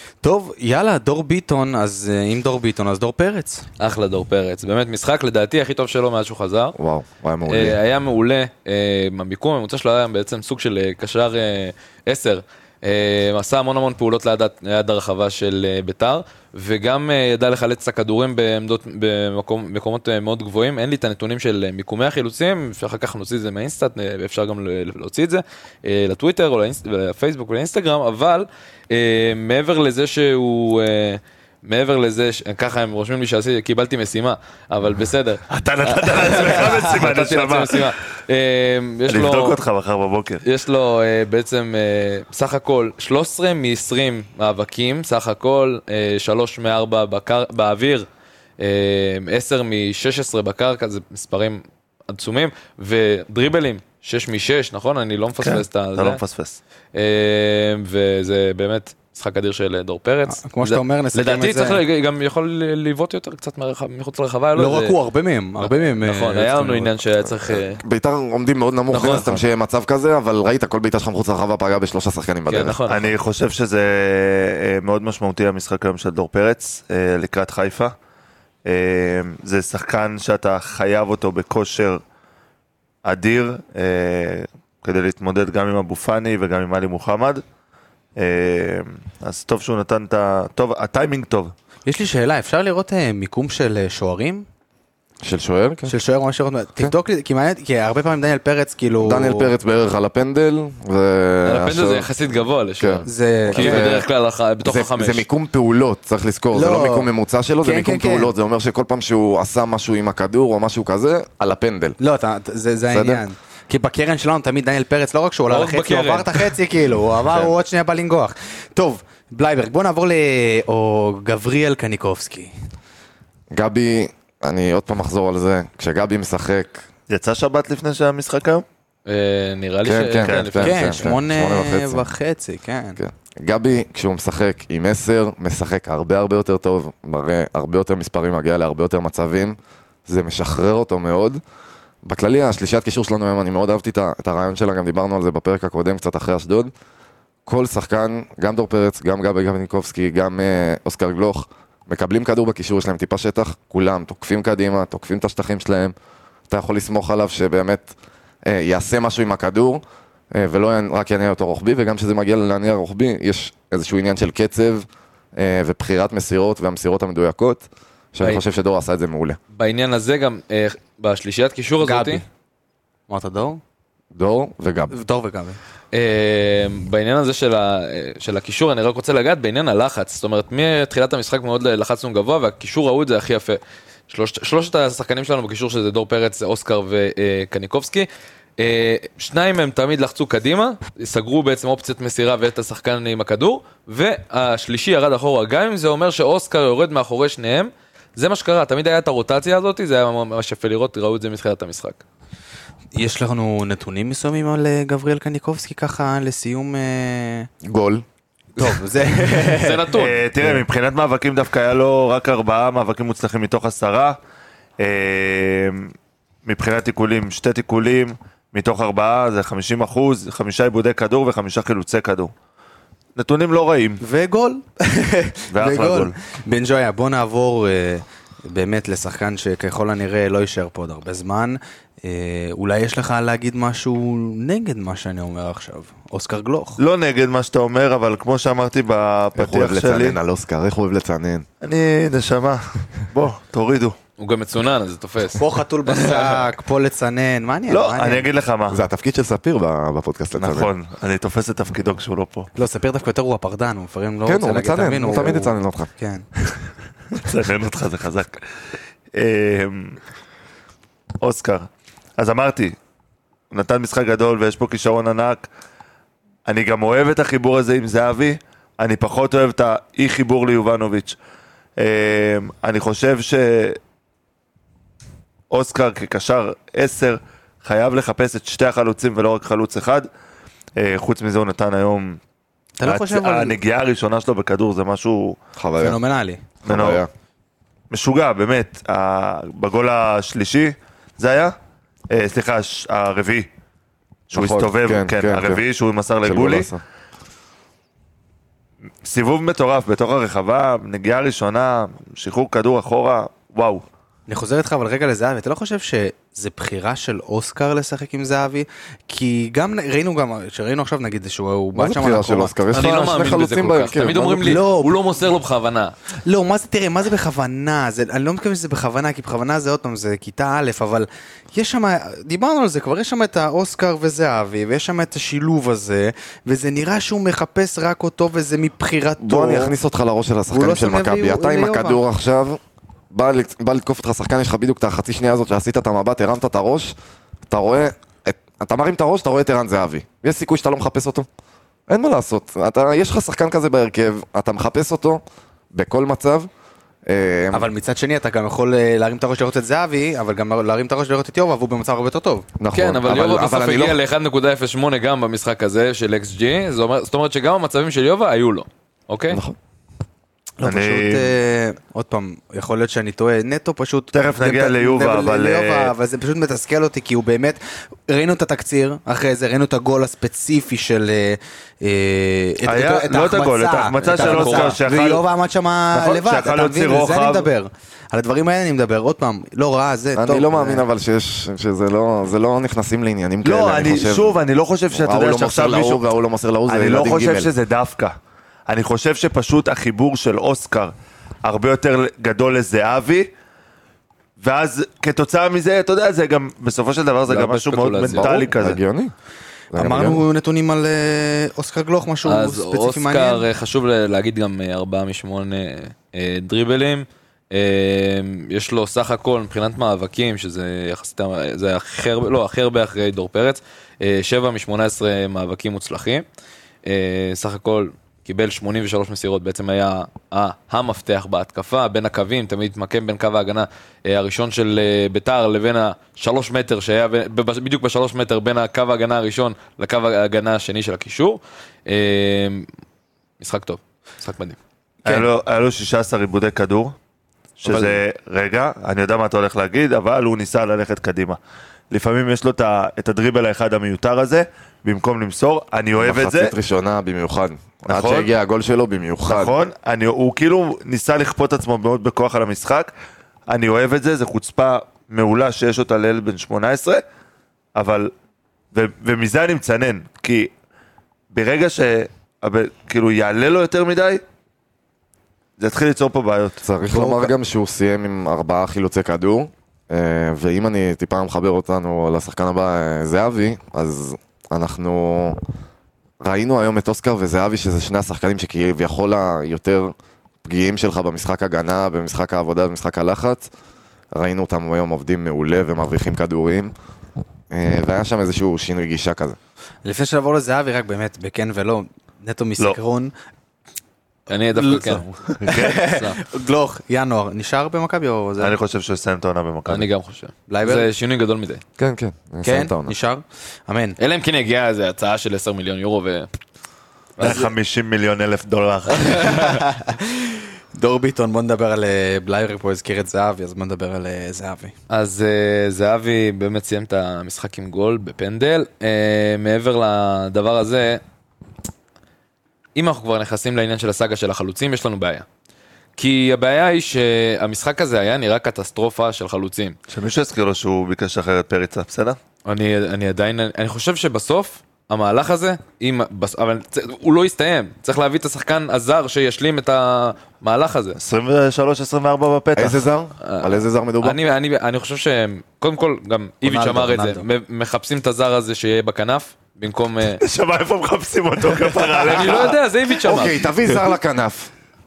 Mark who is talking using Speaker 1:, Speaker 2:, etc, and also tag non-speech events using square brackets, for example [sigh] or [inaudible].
Speaker 1: טוב, יאללה, דור ביטון, אז אה, אם דור ביטון, אז דור פרץ.
Speaker 2: אחלה דור פרץ, באמת משחק לדעתי הכי טוב שלו מאז שהוא חזר.
Speaker 3: וואו, הוא היה
Speaker 2: אה,
Speaker 3: מעולה.
Speaker 2: היה מעולה, אה, המיקום הממוצע שלו היה בעצם סוג של אה, קשר אה, עשר. אה, עשה המון המון פעולות ליד, ה- ליד הרחבה של אה, ביתר, וגם אה, ידע לחלץ את הכדורים בעמדות, במקומות אה, מאוד גבוהים. אין לי את הנתונים של אה, מיקומי החילוצים, אחר כך נוציא את זה מהאינסטאט, אה, ואפשר גם ל- להוציא את זה אה, לטוויטר או לאינס- לפייסבוק ולאינסטגרם, אבל אה, מעבר לזה שהוא... אה, מעבר לזה, ש- ככה הם רושמים לי שקיבלתי משימה, אבל בסדר.
Speaker 4: אתה נתת לעצמך משימה,
Speaker 2: נתתי לעצמי
Speaker 4: נשמה.
Speaker 2: משימה. אמ, יש
Speaker 4: אני אבדוק
Speaker 2: לו-
Speaker 4: אותך מחר בבוקר.
Speaker 2: יש לו אה, בעצם אה, סך הכל 13 מ-20 מאבקים, סך הכל אה, 3 מ-4 באוויר, אה, 10 מ-16 בקרקע, זה מספרים עצומים, ודריבלים, 6 מ-6, נכון? אני לא
Speaker 1: כן,
Speaker 2: מפספס את
Speaker 4: אתה
Speaker 2: ה...
Speaker 4: לא
Speaker 2: זה.
Speaker 4: מפספס.
Speaker 2: אמ, וזה באמת משחק אדיר של אה, דור פרץ.
Speaker 1: אה, כמו שאתה אומר, נסכם
Speaker 2: לדעתי
Speaker 1: את זה.
Speaker 2: צריך ל- גם יכול לבעוט יותר קצת מהרחב- מחוץ לרחבה. היה לו
Speaker 1: לא רק
Speaker 2: איזה-
Speaker 1: הוא, הרבה מהם, הרבה מהם. אה,
Speaker 2: נכון, היה לנו
Speaker 1: צריכים
Speaker 2: עניין שהיה צריך... אה,
Speaker 3: ביתר עומדים מאוד נמוך,
Speaker 2: נכון,
Speaker 3: מן הסתם
Speaker 2: נכון.
Speaker 3: שיהיה מצב כזה, אבל ראית, כל בעיטה שלך מחוץ לרחבה פגעה בשלושה שחקנים
Speaker 2: כן,
Speaker 3: בדרך.
Speaker 2: נכון.
Speaker 4: אני חושב שזה אה, מאוד משמעותי המשחק היום של דור פרץ אה, לקראת חיפה. אה, זה שחקן שאתה חייב אותו בכושר אדיר אה, כדי להתמודד גם עם אבו פאני וגם עם עלי מוחמד. אה, אז טוב שהוא נתן את ה... טוב, הטיימינג טוב.
Speaker 1: יש לי שאלה, אפשר לראות אה, מיקום של אה, שוערים?
Speaker 3: של שוער? כן.
Speaker 1: של שוער ממש שוער? תבדוק לי, כי מעניין, כי הרבה פעמים דניאל פרץ, כאילו...
Speaker 3: דניאל פרץ בערך על הפנדל, ו-
Speaker 2: הפנדל זה
Speaker 3: השוער-
Speaker 2: יחסית גבוה לשוער.
Speaker 3: כן.
Speaker 1: זה...
Speaker 2: כי
Speaker 3: זה-
Speaker 2: בדרך כלל הח- בתוך
Speaker 3: זה-
Speaker 2: החמש.
Speaker 3: זה מיקום פעולות, צריך לזכור, זה
Speaker 1: לא.
Speaker 3: לא מיקום ממוצע שלו, זה
Speaker 1: כן,
Speaker 3: מיקום
Speaker 1: כן, כן.
Speaker 3: פעולות, זה אומר שכל פעם שהוא עשה משהו עם הכדור או משהו כזה, על הפנדל.
Speaker 1: לא, אתה- אתה- זה זה העניין. כי בקרן שלנו תמיד דניאל פרץ, לא רק שהוא עלה
Speaker 2: לא רק
Speaker 1: לחצי, הוא
Speaker 2: בקרן.
Speaker 1: עבר את החצי, כאילו, הוא עבר,
Speaker 3: כן.
Speaker 1: הוא עוד שנייה בא לנגוח. טוב, בלייברג, בוא נעבור ל... או גבריאל קניקובסקי.
Speaker 3: גבי, אני עוד פעם אחזור על זה, כשגבי משחק,
Speaker 4: יצא שבת לפני שהמשחק היום?
Speaker 2: אה, נראה לי ש...
Speaker 3: כן, כן,
Speaker 2: כן,
Speaker 3: כן.
Speaker 2: לפעמים.
Speaker 1: כן,
Speaker 3: כן,
Speaker 1: שמונה
Speaker 3: שמונה וחצי.
Speaker 1: וחצי, כן.
Speaker 3: כן. גבי, כשהוא משחק עם 10, משחק הרבה הרבה יותר טוב, מראה הרבה יותר מספרים, מגיע להרבה יותר מצבים, זה משחרר אותו מאוד. בכללי, השלישיית קישור שלנו היום, אני מאוד אהבתי את ה- את הרעיון שלה, גם דיברנו על זה בפרק הקודם, קצת אחרי אשדוד. כל שחקן, גם דור פרץ, גם גבי גבניקובסקי, גם אה, אוסקר גלוך, מקבלים כדור בקישור, יש להם טיפה שטח, כולם תוקפים קדימה, תוקפים את השטחים שלהם. אתה יכול לסמוך עליו שבאמת אה, יעשה משהו עם הכדור, אה, ולא יענ- רק יניע אותו רוחבי, וגם כשזה מגיע ללהניע רוחבי, יש איזשהו עניין של קצב אה, ובחירת מסירות והמסירות המדויקות, שאני
Speaker 2: היי.
Speaker 3: חושב שדור עשה את זה מעולה.
Speaker 2: בעניין הזה גם, אה, בשלישיית קישור הזאת,
Speaker 1: גבי. אמרת דור?
Speaker 3: דור וגם.
Speaker 1: דור וגבי.
Speaker 2: אה, בעניין הזה של, ה, אה, של הקישור, אני רק רוצה לגעת בעניין הלחץ. זאת אומרת, מתחילת המשחק מאוד לחצנו גבוה, והקישור ראו את זה הכי יפה. שלושת, שלושת השחקנים שלנו בקישור, שזה דור פרץ, אוסקר וקניקובסקי, אה, שניים מהם תמיד לחצו קדימה, סגרו בעצם אופציית מסירה ואת השחקן עם הכדור, והשלישי ירד אחורה. גם אם זה אומר שאוסקר יורד מאחורי שניהם, זה מה שקרה, תמיד היה את הרוטציה הזאת, זה היה ממש יפה לראות, ראו את זה מתחילת המשחק.
Speaker 1: יש לנו נתונים מסוימים על אה, גבריאל קניקובסקי ככה לסיום... אה,
Speaker 3: גול.
Speaker 1: טוב, זה...
Speaker 2: [laughs] זה נתון.
Speaker 4: אה, תראה, מבחינת מאבקים דווקא היה לו רק ארבעה מאבקים מוצלחים מתוך עשרה. אה, מבחינת תיקולים, שתי תיקולים מתוך ארבעה זה 50 אחוז, חמישה עיבודי כדור וחמישה חילוצי כדור. נתונים לא רעים,
Speaker 1: [laughs] וגול.
Speaker 4: ואחלה גול.
Speaker 1: בן ג'ויה, בוא נעבור אה, באמת לשחקן שככל הנראה לא יישאר פה עוד הרבה זמן. אה, אולי יש לך להגיד משהו נגד מה שאני אומר עכשיו. אוסקר גלוך.
Speaker 4: לא נגד מה שאתה אומר, אבל כמו שאמרתי
Speaker 3: איך הוא אוהב
Speaker 4: בפתיח שלי,
Speaker 3: לצנן על אוסקר, איך הוא אוהב לצנן.
Speaker 4: אני נשמה, בוא,
Speaker 3: [laughs]
Speaker 4: תורידו.
Speaker 2: הוא גם מצונן, אז זה תופס.
Speaker 1: פה חתול בשק, [laughs] פה לצנן, מעניין.
Speaker 4: לא,
Speaker 1: מעניין.
Speaker 4: אני אגיד לך מה.
Speaker 3: אה, זה התפקיד של ספיר ב- בפודקאסט לצנן.
Speaker 4: נכון, אני תופס את תפקידו כשהוא לא פה.
Speaker 1: לא, ספיר דווקא יותר הוא הפרדן, הוא לפעמים לא
Speaker 3: כן,
Speaker 1: רוצה
Speaker 3: הוא
Speaker 1: להגיד,
Speaker 3: מצנן,
Speaker 1: תבין,
Speaker 3: הוא תמיד יצנן אותך.
Speaker 1: כן.
Speaker 4: מצנן אותך, זה חזק. אמ, אוסקר, אז אמרתי, הוא נתן משחק גדול ויש פה כישרון ענק. אני גם אוהב את החיבור הזה עם זהבי, אני פחות אוהב את האי חיבור ליובנוביץ'. אמ, אני חושב שאוסקר כקשר 10 חייב לחפש את שתי החלוצים ולא רק חלוץ אחד. אה, חוץ מזה הוא נתן היום,
Speaker 1: אתה לא
Speaker 4: הצ-
Speaker 1: חושב על
Speaker 4: הנגיעה הראשונה שלו בכדור זה משהו
Speaker 3: חוויה.
Speaker 1: פנומנלי.
Speaker 3: חוויה.
Speaker 4: משוגע, באמת. ה- בגול השלישי, זה היה? אה, סליחה, הש- הרביעי. שהוא
Speaker 3: נכון,
Speaker 4: הסתובב,
Speaker 3: כן,
Speaker 4: כן,
Speaker 3: כן,
Speaker 4: הרביעי שהוא מסר
Speaker 3: של
Speaker 4: לגולי.
Speaker 3: גולסה.
Speaker 4: סיבוב מטורף בתוך הרחבה, נגיעה ראשונה, שחרור כדור אחורה, וואו.
Speaker 3: כן,
Speaker 1: אני חוזר איתך אבל רגע לזהבי, אתה לא חושב שזה בחירה של אוסקר לשחק עם זהבי? כי גם ראינו גם, שראינו עכשיו נגיד שהוא
Speaker 3: מה
Speaker 1: בעט
Speaker 3: זה
Speaker 1: שם על
Speaker 3: בחירה של
Speaker 1: הקורה.
Speaker 3: אוסקר? יש
Speaker 2: אני לא
Speaker 3: לך שני
Speaker 2: מאמין בזה
Speaker 3: חלוצים
Speaker 2: כל כך,
Speaker 3: בהרכב.
Speaker 2: תמיד
Speaker 3: מה זה
Speaker 2: אומרים לי,
Speaker 1: לא,
Speaker 2: הוא לא מוסר לו בכוונה.
Speaker 1: לא, מה זה, תראה, מה זה בכוונה? זה, אני לא מתכוון שזה בכוונה, כי בכוונה זה עוד פעם, זה כיתה א', אבל יש שם, דיברנו על זה כבר, יש שם את האוסקר וזהבי, ויש שם את השילוב הזה, וזה נראה שהוא מחפש רק אותו, וזה מבחירתו.
Speaker 3: בוא אני אכניס אותך לראש של
Speaker 1: הוא
Speaker 3: השחקנים
Speaker 1: לא
Speaker 3: של
Speaker 1: שם לב לי-
Speaker 3: מכבי. אתה
Speaker 1: הוא
Speaker 3: עם
Speaker 1: ליובה.
Speaker 3: הכדור עכשיו, בא לת- בא לתקוף אותך שחקן, יש לך בדיוק את החצי שנייה הזאת שעשית את המבט, הרמת את הראש, אתה רואה, את- אתה מרים את הראש, אתה רואה את ערן זהבי. יש סיכוי שאתה לא מחפש אותו? אין מה לעשות. אתה- יש לך שחקן כזה בהרכב, אתה מחפש אותו בכל מצב. אה,
Speaker 1: אבל מצד שני, אתה גם יכול אה, להרים את הראש לראות את זהבי, אבל גם להרים את הראש לראות את יובה, והוא במצב הרבה יותר טוב.
Speaker 3: נכון,
Speaker 2: כן, אבל יובה בסוף
Speaker 3: אני
Speaker 2: הגיע
Speaker 3: לא-
Speaker 2: ל-1.08 גם במשחק הזה של XG, זה אומר- זאת אומרת שגם המצבים של יובה היו לו, אוקיי?
Speaker 3: נכון.
Speaker 1: לא,
Speaker 4: אני-
Speaker 1: פשוט, אה, עוד פעם, יכול להיות שאני טועה, נטו פשוט...
Speaker 4: תכף נגיע
Speaker 1: זה-
Speaker 4: ליובה,
Speaker 1: זה-
Speaker 4: אבל,
Speaker 1: ליובה,
Speaker 4: אה,
Speaker 1: אבל זה פשוט מתסכל אותי, כי הוא באמת... ראינו את התקציר, אחרי זה ראינו את הגול הספציפי של... אה, אה, את-
Speaker 4: היה- לא את הגול, את ההחמצה של אוסקר שיכל-
Speaker 1: ויובה עמד שם
Speaker 4: נכון,
Speaker 1: לבד,
Speaker 4: שיכל
Speaker 1: אתה
Speaker 4: להוציא
Speaker 1: מבין? על זה אני
Speaker 4: רוחב.
Speaker 1: מדבר. על הדברים האלה אני מדבר, עוד פעם, לא רע, זה טוב.
Speaker 3: אני לא
Speaker 1: אה,
Speaker 3: מאמין אבל שיש, שזה לא, זה לא נכנסים לעניינים כאלה,
Speaker 4: לא,
Speaker 3: אני
Speaker 4: אני,
Speaker 3: חושב.
Speaker 4: שוב, אני לא חושב שאתה
Speaker 3: ההוא
Speaker 4: יודע
Speaker 3: לא מוסר
Speaker 4: שעכשיו
Speaker 3: להוא
Speaker 4: מישהו...
Speaker 3: וההוא לא מוסר להוא, זה
Speaker 4: אני לא
Speaker 3: ילדים
Speaker 4: חושב
Speaker 3: ג'.
Speaker 4: שזה דווקא. אני חושב שפשוט החיבור של אוסקר הרבה יותר גדול לזהבי, ואז כתוצאה מזה, אתה יודע, זה גם, בסופו של דבר זה
Speaker 2: לא,
Speaker 4: גם
Speaker 2: אבל
Speaker 4: משהו
Speaker 2: שקטו
Speaker 4: מאוד
Speaker 2: לזה.
Speaker 4: מנטלי
Speaker 3: ברור,
Speaker 4: כזה.
Speaker 3: אה, הגיוני. זה גם הגיוני.
Speaker 1: אמרנו נתונים על אה, אוסקר גלוך, משהו
Speaker 2: אז
Speaker 1: ספציפי
Speaker 2: אוסקר,
Speaker 1: מעניין.
Speaker 2: אה, חשוב ל- להגיד גם אה, 4 מ-8 דריבלים. אה, יש לו סך הכל מבחינת מאבקים, שזה יחסית, ה- זה הכי הרבה, לא, הכי הרבה אחרי דור פרץ, אה, 7 מ-18 מאבקים מוצלחים. אה, סך הכל קיבל 83 מסירות, בעצם היה ה- המפתח בהתקפה, בין הקווים, תמיד התמקם בין קו ההגנה אה, הראשון של אה, ביתר לבין השלוש מטר שהיה, ב- ב- בדיוק בשלוש מטר בין הקו ההגנה הראשון לקו ההגנה השני של הקישור. אה, משחק טוב, משחק מדהים.
Speaker 4: היה לו- היה לו 16 עיבודי כדור, שזה, רגע, אני יודע מה אתה הולך להגיד, אבל הוא ניסה ללכת קדימה. לפעמים יש לו את ה- את הדריבל האחד המיותר הזה, במקום למסור, אני אוהב את זה,
Speaker 3: מחצית ראשונה במיוחד. עד
Speaker 4: נכון.
Speaker 3: שהגיע הגול שלו במיוחד.
Speaker 4: נכון? אני, הוא כאילו ניסה לכפות עצמו מאוד בכוח על המשחק, אני אוהב את זה, זו חוצפה מעולה שיש אותה לילד בן 18, אבל, ו, ומזה אני מצנן, כי ברגע ש... אבל, כאילו יעלה לו יותר מדי, זה יתחיל ליצור פה בעיות.
Speaker 3: צריך לומר גם שהוא סיים עם ארבעה חילוצי כדור, אה, ואם אני טיפה מחבר אותנו לשחקן הבא, אה, זהבי, אז אנחנו ראינו היום את אוסקר וזהבי, שזה שני השחקנים שכביכול היותר פגיעים שלך במשחק הגנה, במשחק העבודה, במשחק הלחץ. ראינו אותם היום עובדים מעולה ומרוויחים כדורים, אה, והיה שם איזשהו שינוי גישה כזה.
Speaker 1: לפני שנעבור לזהבי, רק באמת, בכן ולא, נטו
Speaker 4: לא.
Speaker 1: מסקרון.
Speaker 2: אני דווקא כן. [laughs]
Speaker 1: גלוך, ינואר, נשאר במכבי או זה?
Speaker 4: אני חושב שהוא יסיים את העונה במכבי.
Speaker 2: אני גם חושב.
Speaker 1: לייבר?
Speaker 2: זה שינוי גדול מדי.
Speaker 3: כן, כן.
Speaker 1: כן, נשאר? אמן.
Speaker 2: אלא אם כן יגיע איזה הצעה של 10 מיליון יורו ו...
Speaker 4: אה, 50 מיליון אלף
Speaker 2: [laughs]
Speaker 4: דולר.
Speaker 1: דור ביטון, בוא נדבר על אה, בלייר פה, הזכיר את זהבי, אז בוא נדבר על אה, זהבי.
Speaker 2: אז אה, זהבי באמת סיים את המשחק עם גול בפנדל. אה, מעבר לדבר הזה, אם אנחנו כבר נכנסים לעניין של הסאגה של החלוצים, יש לנו בעיה. כי הבעיה היא שהמשחק הזה היה נראה קטסטרופה של חלוצים.
Speaker 4: שמישהו יזכיר לו שהוא ביקש אחרת פריצה, בסדר?
Speaker 2: אני, אני עדיין, אני חושב שבסוף, המהלך הזה, אם, בס, אבל צ, הוא לא יסתיים. צריך להביא את השחקן הזר שישלים את המהלך הזה.
Speaker 4: 23-24 בפתח.
Speaker 3: איזה זר? על איזה זר מדובר?
Speaker 2: אני, אני, אני חושב שהם, קודם כל, גם איביץ' אמר את זה,
Speaker 1: רונלדו.
Speaker 2: מ- מחפשים את הזר הזה שיהיה בכנף, במקום... אה,
Speaker 4: שמע איפה מחפשים [laughs] אותו כפרה
Speaker 2: אני
Speaker 4: עליך.
Speaker 2: לא יודע, זה איביץ' אמר.
Speaker 3: אוקיי, תביא זר לכנף.